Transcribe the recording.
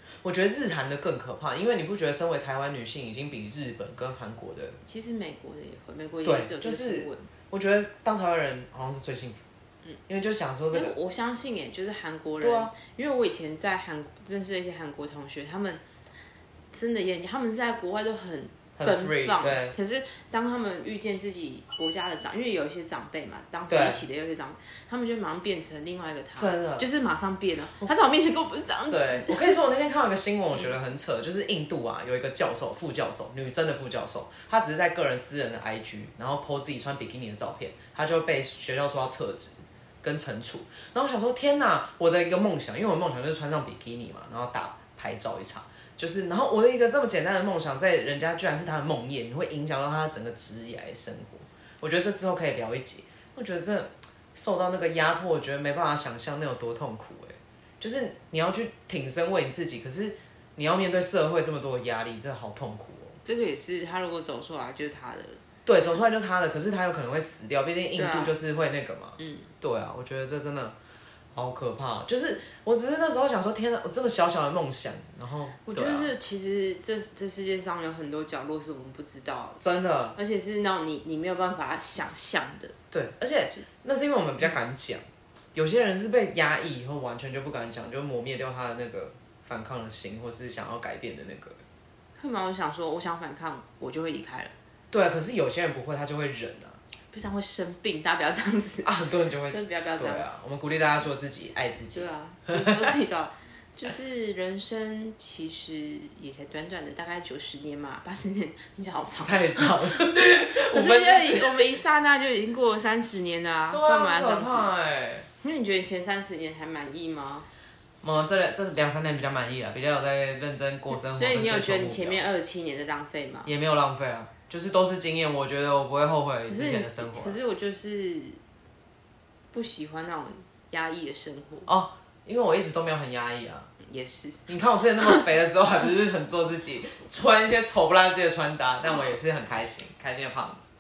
我觉得日韩的更可怕，因为你不觉得身为台湾女性已经比日本跟韩国的，其实美国的也会，美国也对一直有这就个是新闻。我觉得当台湾人好像是最幸福，因为就想说这因个为我相信耶，就是韩国对人，啊因为我以前在韩国认识的一些韩国同学，他们真的也，他们在国外都很很奔 free，放对，，可是当他们遇见自己国家的长，因为有一些长辈嘛，当时对一起的有一些长辈，他们就马上变成另外一个他，真的哦就是马上变了。他在我面前跟我不是这样子，对，我跟你说，我那天看到一个新闻，我觉得很扯，就是印度啊，有一个教授，副教授，女生的副教授，她只是在个人私人的 IG，然后 po 自己穿比基尼的照片，她就被学校说要撤职跟惩处。然后我想说，天哪，我的一个梦想，因为我的梦想就是穿上比基尼嘛，然后打拍照一场。就是，然后我的一个这么简单的梦想，在人家居然是他的梦魇，你会影响到他整个职业生活。我觉得这之后可以聊一集。我觉得这受到那个压迫，我觉得没办法想象那有多痛苦哎、就是你要去挺身为你自己，可是你要面对社会这么多的压力，真的好痛苦哦。这个也是他如果走出来就是他的，对，走出来就他了，可是他有可能会死掉，毕竟印对度啊就是会那个嘛。嗯，对啊，我觉得这真的好可怕。就是我只是那时候想说，天哪，我这么小小的梦想，然后我觉对啊得是其实这这世界上有很多角落是我们不知道的，真的而且是那种你你没有办法想象的。对，而且那是因为我们比较敢讲，有些人是被压抑以后完全就不敢讲，就磨灭掉他的那个反抗的心，或是想要改变的那个。会吗？我想说，我想反抗，我就会离开了，对，啊可是有些人不会，他就会忍 啊，不然会生病。大家不要这样子，啊，很多人就会。真的不要不要这对样子。啊，我们鼓励大家说自己爱自己。对啊，就是自己的。就是人生其实也才短短的大概九十年嘛，八十年，你讲好 长。太早了， 可是五分因之四为我们一刹那就已经过了三十年了、啊，干嘛这很样可子？怕哎。那你觉得你前三十年还满意吗？嗯，这两这两三年比较满意啊，比较有在认真过生活。所以你有觉跟追求得你目前标面二十七年的浪费吗？也没有浪费啊，就是都是经验，我觉得我不会后悔可之是前你的生活可啊。是我就是不喜欢那种压抑的生活，哦， 因为我一直都没有很压抑啊。也是。你看我之前那么肥的时候，还不是很做自己，穿一些丑不拉几的穿搭，但我也是很开心， 开心的胖子。